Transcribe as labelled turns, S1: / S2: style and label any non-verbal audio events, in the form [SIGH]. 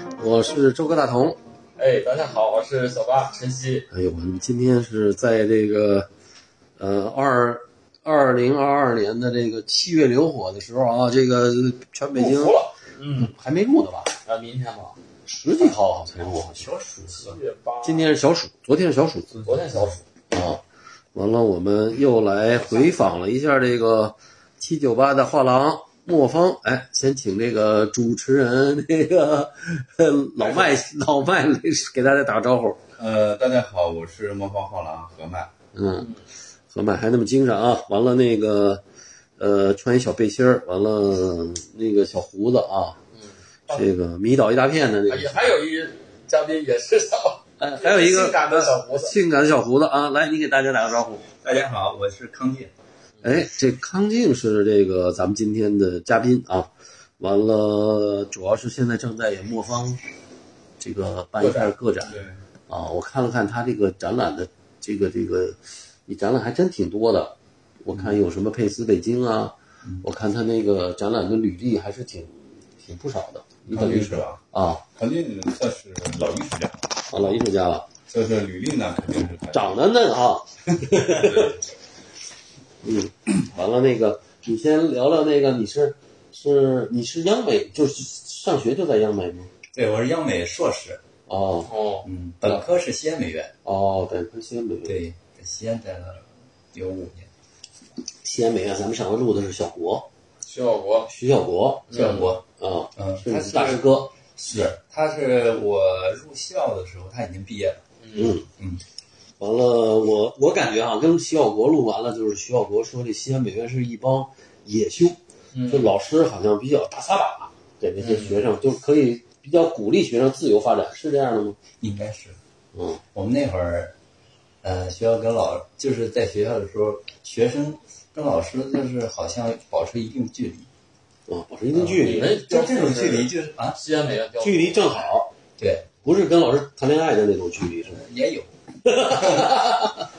S1: 我是周哥大同。
S2: 哎，大家好，我是小八晨曦。
S1: 哎呦，我们今天是在这个呃二二零二二年的这个七月流火的时候啊，这个全北京
S2: 服了。嗯，
S1: 还没入呢吧？
S2: 那明天吧。
S1: 十几号好像才入。
S2: 小暑，七月八。
S1: 今天是小暑，昨天是小暑
S2: 昨天小暑。
S1: 啊。完了，我们又来回访了一下这个七九八的画廊磨坊。哎，先请这个主持人那个 [LAUGHS] 呃老麦 [LAUGHS] 老麦来给大家打个招呼。
S3: 呃，大家好，我是魔方画廊何曼。
S1: 嗯，何麦还那么精神啊！完了那个呃穿一小背心儿，完了那个小胡子啊，这个迷倒一大片的那
S2: 也
S1: 个。
S2: 哎还有一嘉宾也是小，
S1: 哎，还有一个呃
S2: 性感的小胡子
S1: 性感的小胡子啊！来，你给大家打个招呼。
S3: 大家好，我是康健。
S1: 哎，这康静是这个咱们今天的嘉宾啊。完了，主要是现在正在也磨坊这个办一下个展
S3: 对，
S1: 啊。我看了看他这个展览的这个这个，你展览还真挺多的。我看
S3: 嗯
S1: 有什么佩斯北京啊，我看他那个展览的履历还是挺挺不少的。你
S3: 康
S1: 等
S3: 健
S1: 于
S3: 是
S1: 是
S3: 吧？
S1: 啊，
S3: 康健算是老艺术家，
S1: 啊老艺术家了，
S3: 就是履历呢肯定是他
S1: 长得嫩
S4: [LAUGHS]
S1: 啊。嗯，完了那个，你先聊聊那个，你是是你是央美，就是上学就在央美吗？
S4: 对，我是央美硕士，
S1: 哦
S2: 哦，
S4: 嗯，本科是西安美院，
S1: 哦，本科西安美院，
S4: 对，在西安待了有五年。
S1: 西安美啊院，咱们上回录的是小国，
S2: 徐小国。
S1: 徐小国
S4: 这我，
S1: 啊，
S4: 嗯，
S1: 是
S4: 他
S1: 你
S4: 是
S1: 大师哥，
S4: 是他是我入校的时候他已经毕业了，
S1: 嗯
S4: 嗯。
S1: 完了，我我感觉啊，跟徐小国录完了，就是徐小国说这西安美院是一帮野修，就老师好像比较大撒把，给那些学生，就可以比较鼓励学生自由发展，是这样的吗？
S4: 应该是
S1: 嗯，
S4: 我们那会儿，呃，学校跟老就是在学校的时候，学生跟老师就是好像保持一定距离，
S1: 啊，保持一定距
S4: 呃
S1: 离，
S2: 你们
S4: 就这种距离就是啊，
S2: 西安美院标
S1: 距离正好，
S4: 对，
S1: 不是跟老师谈恋爱的那种距离，是吧？
S4: 也有。